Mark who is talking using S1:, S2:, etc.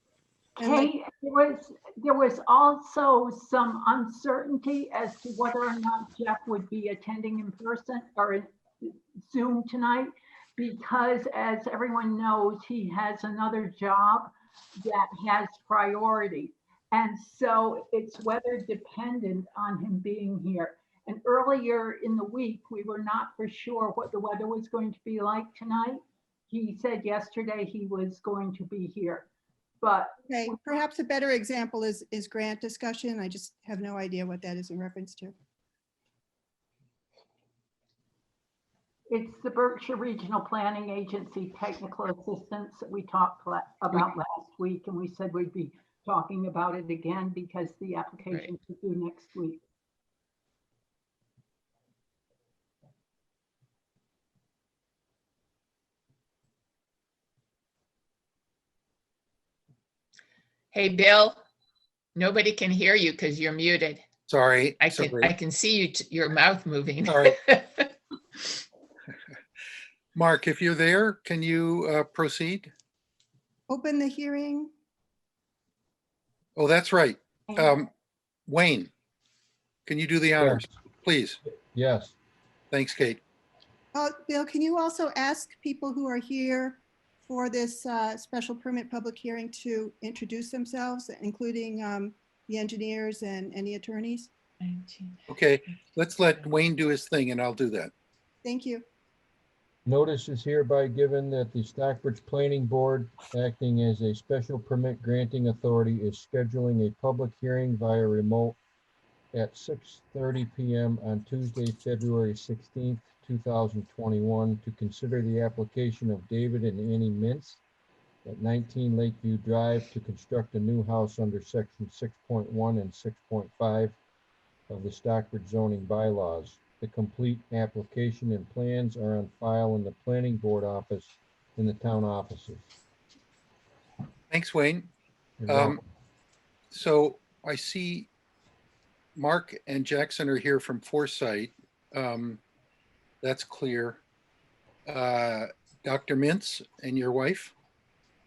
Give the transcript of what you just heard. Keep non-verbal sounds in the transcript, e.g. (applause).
S1: And like-
S2: Kate, there was, there was also some uncertainty as to whether or not Jeff would be attending in person or in Zoom tonight. Because as everyone knows, he has another job that has priority. And so it's weather dependent on him being here. And earlier in the week, we were not for sure what the weather was going to be like tonight. He said yesterday he was going to be here. But
S1: Okay, perhaps a better example is, is grant discussion. I just have no idea what that is in reference to.
S2: It's the Berkshire Regional Planning Agency Technical Assistance that we talked la- about last week, and we said we'd be talking about it again because the application is due next week.
S3: hey, Bill, nobody can hear you because you're muted.
S4: Sorry.
S3: I can,
S4: sorry,
S3: I can see you, t- your mouth
S4: (laughs)
S3: moving.
S4: Sorry. Mark, if you're there, can you, uh, proceed?
S1: Open the hearing.
S4: Oh, that's right. Um, Wayne, can you do the honors, please?
S5: Yes.
S4: Thanks, Kate.
S1: Uh, Bill, can you also ask people who are here for this uh, special permit public hearing to introduce themselves, including um, the engineers and any attorneys?
S4: Okay, let's let Wayne do his thing and I'll do that.
S1: Thank you.
S5: Notice is hereby given that the Stockbridge Planning Board, acting as a special permit granting authority, is scheduling a public hearing via remote at six thirty PM on Tuesday, February sixteenth, two thousand twenty-one, to consider the application of David and Annie Mintz at nineteen Lakeview Drive to construct a new house under section six point one and six point five of the Stockbridge zoning bylaws. The complete application and plans are on file in the planning board office in the town offices.
S4: Thanks, Wayne.
S5: You're
S4: Um,
S5: welcome.
S4: so I see Mark and Jackson are here from Foresight. Um, that's clear. Uh, Dr. Mintz and your wife?